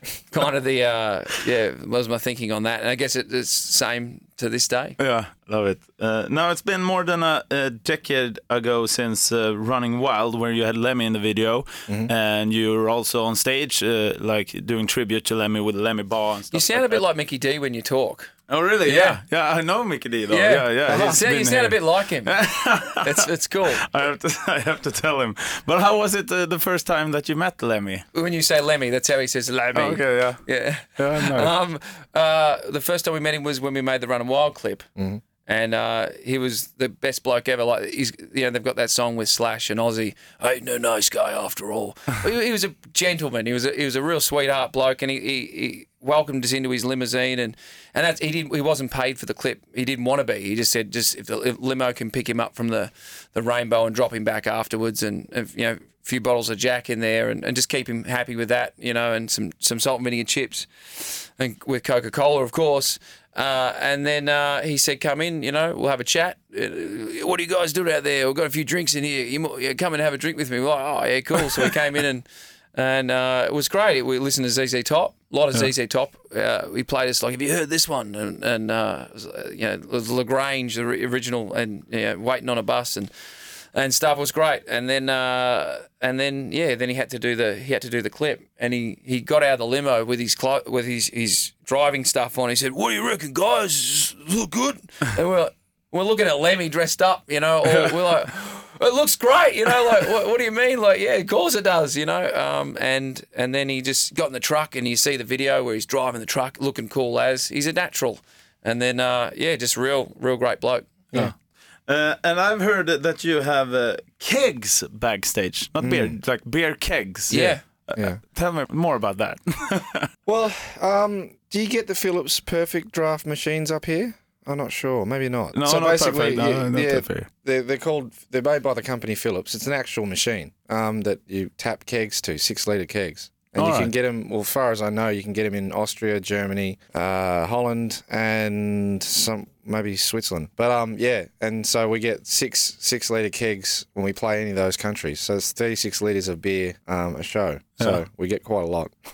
kind of the uh, yeah was my thinking on that, and I guess it, it's same to this day. Yeah, love it. Uh, now, it's been more than a, a decade ago since uh, Running Wild, where you had Lemmy in the video, and you were also on stage, uh, like doing tribute to Lemmy with Lemmy Bar and stuff. You sound a bit like Mickey D when you talk. Oh, really? Yeah. Yeah, I know Mickey D, though. Oh, Yeah, yeah. You he's sound, you been sound a here. bit like him. it's, it's cool. I have to, I have to tell him. But how was it uh, the first time that you met Lemmy? When you say Lemmy, that's how he says Lemmy. Okay, yeah. Oh, Yeah. Yeah, no. Um, uh, the first time we met him was when we made the Run and Wild clip. And uh, he was the best bloke ever. Like he's, you know, they've got that song with Slash and Ozzy. Hey, no nice guy after all. he, he was a gentleman. He was a, he was a real sweetheart bloke, and he, he, he welcomed us into his limousine. And and that's he didn't he wasn't paid for the clip. He didn't want to be. He just said just if the if limo can pick him up from the, the rainbow and drop him back afterwards, and if, you know a few bottles of Jack in there, and, and just keep him happy with that, you know, and some some salt and vinegar chips and with Coca Cola, of course. Uh, and then uh, he said, "Come in, you know, we'll have a chat. Uh, What are you guys doing out there? We've got a few drinks in here. You mo- yeah, come and have a drink with me." We're like, "Oh yeah, cool." So we came in and and uh, it was great. We listened to ZZ Top, a lot of ZZ Top. Uh, he played us like, "Have you heard this one?" And, and uh, it was, uh, you know, it was Lagrange, the ri- original, and you know, waiting on a bus and and stuff was great. And then uh, and then yeah, then he had to do the he had to do the clip, and he, he got out of the limo with his clo- with his his driving stuff on. He said, "What do you reckon, guys? Does this Look good?" And we're like- we're looking at Lemmy dressed up, you know, or we're like. It looks great, you know. Like, what, what do you mean? Like, yeah, of course it does, you know. Um, and and then he just got in the truck, and you see the video where he's driving the truck, looking cool as he's a natural. And then, uh, yeah, just real, real great bloke. Yeah, Uh, and I've heard that- that you have uh, kegs backstage, not beer, like beer kegs. Uh, yeah. Yeah. Tell me more about that. Well, um, do you get the Philips Perfect Draft machines up here? I'm not sure. Maybe not. No, so not basically, perfect. No, you- not yeah, perfect. They're, they're called. They're made by the company Philips. It's an actual machine um, that you tap kegs to, six liter kegs, and you All can right. get them. Well, as far as I know, you can get them in Austria, Germany, uh, Holland, and some maybe Switzerland. But um, yeah, and so we get six six liter kegs when we play any of those countries. So it's thirty six liters of beer um, a show. So we get quite a lot.